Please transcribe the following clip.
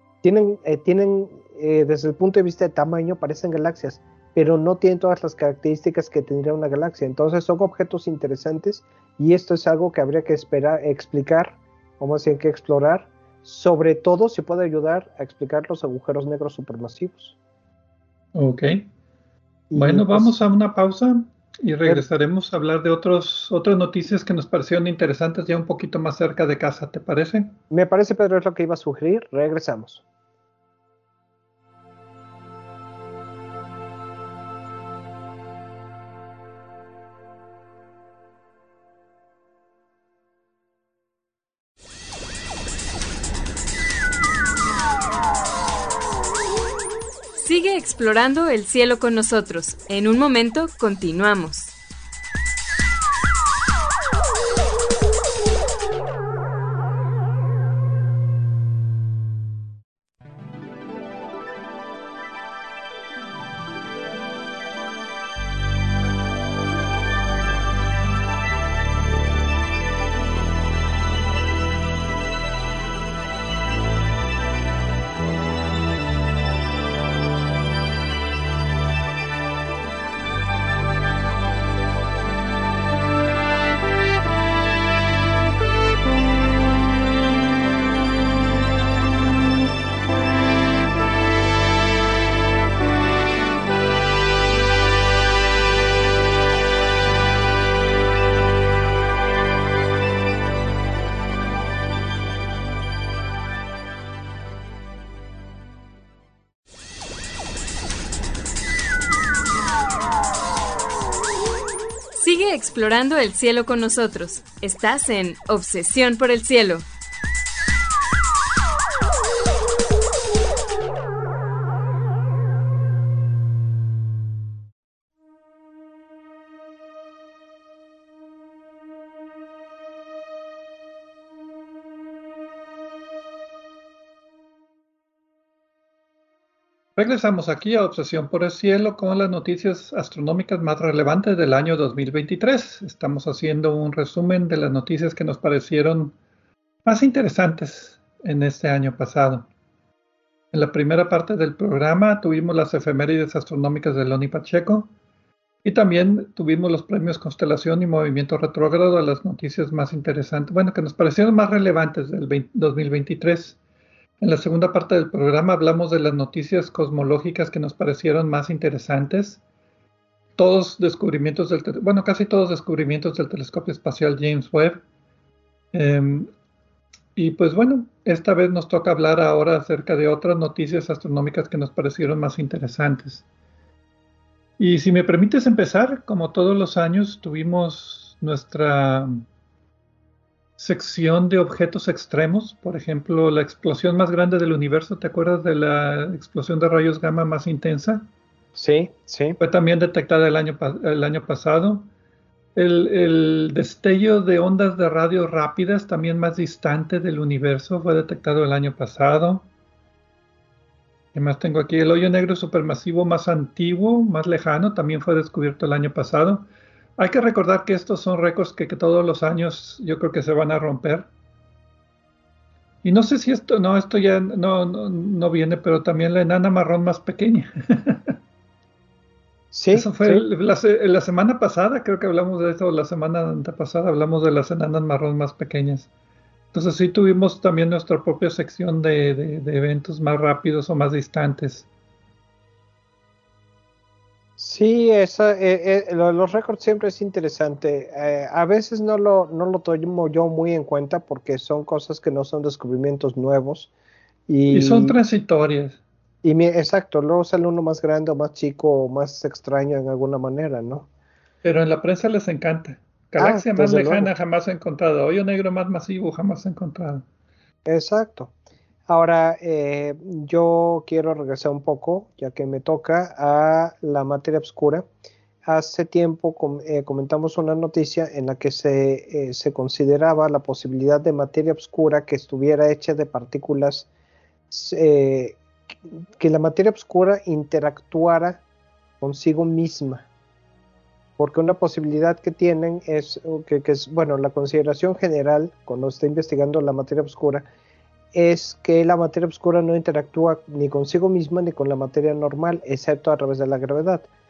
Tienen, eh, tienen eh, desde el punto de vista de tamaño, parecen galaxias, pero no tienen todas las características que tendría una galaxia. Entonces son objetos interesantes y esto es algo que habría que esperar, explicar, o más bien que explorar, sobre todo si puede ayudar a explicar los agujeros negros supermasivos. Ok. bueno, pues vamos a una pausa y regresaremos a hablar de otros, otras noticias que nos parecieron interesantes ya un poquito más cerca de casa, ¿te parece? Me parece, Pedro, es lo que iba a sugerir. Regresamos. Sigue explorando el cielo con nosotros. En un momento continuamos. Explorando el cielo con nosotros. Estás en Obsesión por el Cielo. Regresamos aquí a Obsesión por el Cielo con las noticias astronómicas más relevantes del año 2023. Estamos haciendo un resumen de las noticias que nos parecieron más interesantes en este año pasado. En la primera parte del programa tuvimos las efemérides astronómicas de Loni Pacheco y también tuvimos los premios Constelación y Movimiento Retrógrado, las noticias más interesantes, bueno, que nos parecieron más relevantes del 2023. En la segunda parte del programa hablamos de las noticias cosmológicas que nos parecieron más interesantes. Todos descubrimientos del, bueno, casi todos descubrimientos del telescopio espacial James Webb. Em, y pues bueno, esta vez nos toca hablar ahora acerca de otras noticias astronómicas que nos parecieron más interesantes. Y si me permites empezar, como todos los años, tuvimos nuestra sección de objetos extremos, por ejemplo, la explosión más grande del universo, ¿te acuerdas de la explosión de rayos gamma más intensa? Sí, sí. Fue también detectada el año, el año pasado. El, destello de ondas de radio rápidas, también más distante del universo, fue detectado el año pasado. ¿Qué más tengo aquí? El hoyo negro supermasivo más antiguo, más lejano, también fue descubierto el año pasado. Hay que recordar que estos son récords que, que todos los años yo creo que se van a romper. Y no sé si esto, no, esto ya no, no, viene, pero también la enana marrón más pequeña. sí. Eso fue La, semana pasada, creo que hablamos de eso, la semana antepasada hablamos de las enanas marrón más pequeñas. Entonces sí tuvimos también nuestra propia sección de eventos más rápidos o más distantes. Sí, esa, eh, eh, los récords siempre es interesante. Eh, a veces no lo, no lo tomo yo muy en cuenta porque son cosas que no son descubrimientos nuevos. Y, son transitorias. Y exacto, luego sale uno más grande o más chico o más extraño en alguna manera, ¿no? Pero en la prensa les encanta. Galaxia ah, más lejana jamás encontrado. Hoyo negro más masivo jamás encontrado. Exacto. Ahora, eh, yo quiero regresar un poco, ya que me toca, a la materia oscura. Hace tiempo eh, comentamos una noticia en la que se, eh, se, consideraba la posibilidad de materia oscura que estuviera hecha de partículas, que la materia oscura interactuara consigo misma. Porque una posibilidad que tienen es, que, que es, bueno, la consideración general cuando está investigando la materia oscura, es que la materia oscura no interactúa ni consigo misma ni con la materia normal, excepto a través de la gravedad.